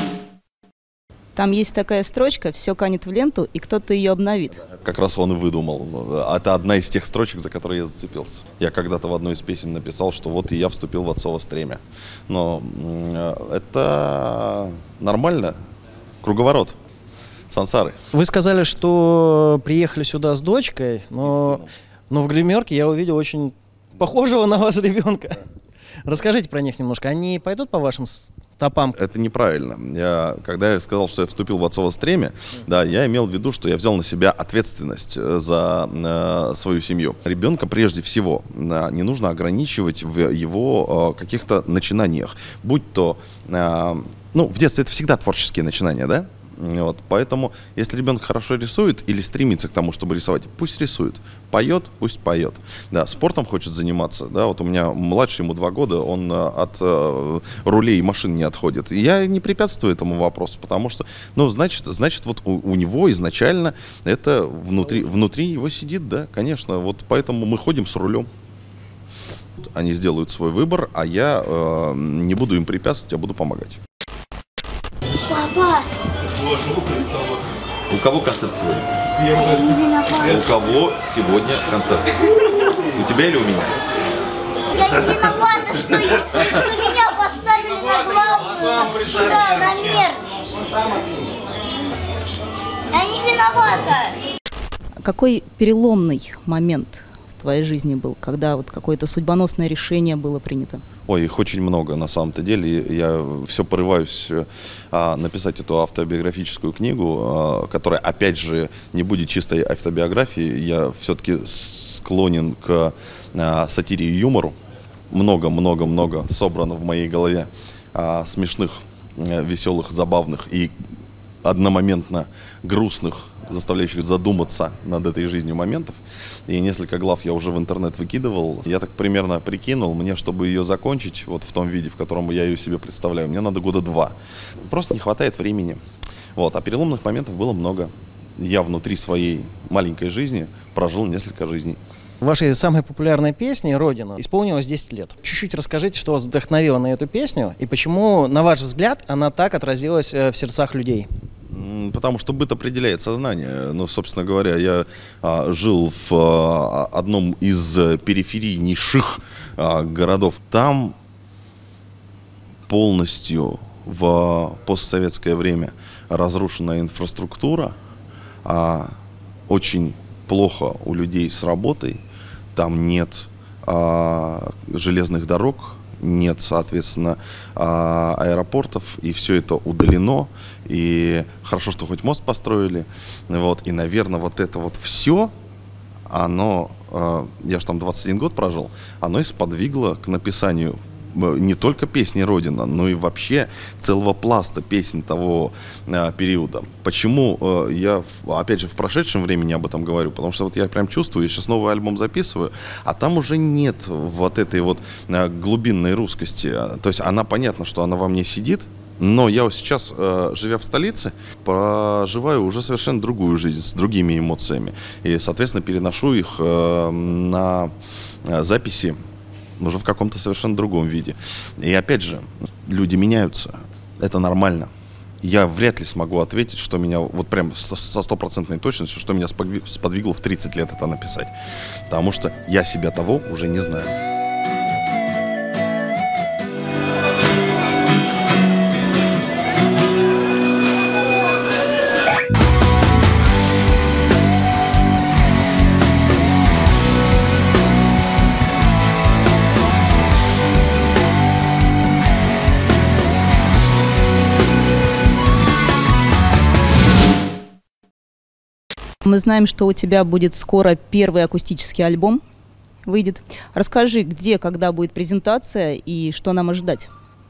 Там есть такая строчка «Все канет в ленту, и кто-то ее обновит». Как раз он и выдумал. Это одна из тех строчек, за которые я зацепился. Я когда-то в одной из песен написал, что вот и я вступил в отцово стремя. Но это нормально. Круговорот. Сансары. Вы сказали, что приехали сюда с дочкой, но, но в гримерке я увидел очень похожего на вас ребенка. Расскажите про них немножко. Они пойдут по вашим стопам? Это неправильно. Я, когда я сказал, что я вступил в отцово стремя, да, я имел в виду, что я взял на себя ответственность э, за э, свою семью. Ребенка прежде всего э, не нужно ограничивать в его э, каких-то начинаниях. Будь то, э, ну, в детстве это всегда творческие начинания, да? Вот, поэтому, если ребенок хорошо рисует или стремится к тому, чтобы рисовать, пусть рисует. Поет, пусть поет. Да, спортом хочет заниматься. Да, вот у меня младший, ему два года, он э, от э, рулей машин не отходит. И я не препятствую этому вопросу, потому что, ну, значит, значит вот у, у него изначально это внутри, внутри его сидит, да, конечно. Вот поэтому мы ходим с рулем. Они сделают свой выбор, а я э, не буду им препятствовать, а буду помогать. У кого концерт сегодня? У кого сегодня концерт? У тебя или у меня? Я не виновата, что, я- что меня поставили на главную, сюда, на мерч. Я не виновата. Какой переломный момент твоей жизни был, когда вот какое-то судьбоносное решение было принято? Ой, их очень много на самом-то деле. Я все порываюсь э, а, написать эту автобиографическую книгу, а, которая, опять же, не будет чистой автобиографией. Я все-таки склонен к а, сатире и юмору. Много-много-много собрано в моей голове а, смешных, э, веселых, забавных и одномоментно грустных, заставляющих задуматься над этой жизнью моментов. И несколько глав я уже в интернет выкидывал. Я так примерно прикинул, мне, чтобы ее закончить вот в том виде, в котором я ее себе представляю, мне надо года два. Просто не хватает времени. Вот. А переломных моментов было много. Я внутри своей маленькой жизни прожил несколько жизней. Вашей самой популярной песни «Родина» исполнилось 10 лет. Чуть-чуть расскажите, что вас вдохновило на эту песню и почему, на ваш взгляд, она так отразилась э, в сердцах людей. Потому что быт определяет сознание. Ну, собственно говоря, я а, жил в а, одном из э, периферийнейших а, городов. Там полностью в постсоветское время разрушена инфраструктура, а очень плохо у людей с работой, там нет а, железных дорог, нет, соответственно, а, аэропортов, и все это удалено, и хорошо, что хоть мост построили, вот, и, наверное, вот это вот все, оно, э, я же там 21 год прожил, оно и сподвигло к написанию не только песни Родина, но и вообще целого пласта песен того э, периода. Почему э, я, опять же, в прошедшем времени об этом говорю? Потому что вот я прям чувствую, я сейчас новый альбом записываю, а там уже нет вот этой вот э, глубинной русскости. То есть она, понятно, что она во мне сидит, но я сейчас, э, живя в столице, проживаю уже совершенно другую жизнь, с другими эмоциями. И, соответственно, переношу их э, на э, записи уже в каком-то совершенно другом виде. И опять же, люди меняются. Это нормально. Я вряд ли смогу ответить, что меня, вот прям со стопроцентной точностью, что меня сподви- сподвигло в 30 лет это написать. Потому что я себя того уже не знаю. Мы знаем, что у тебя будет скоро первый акустический альбом выйдет. Расскажи, где, когда будет презентация и что нам ожидать?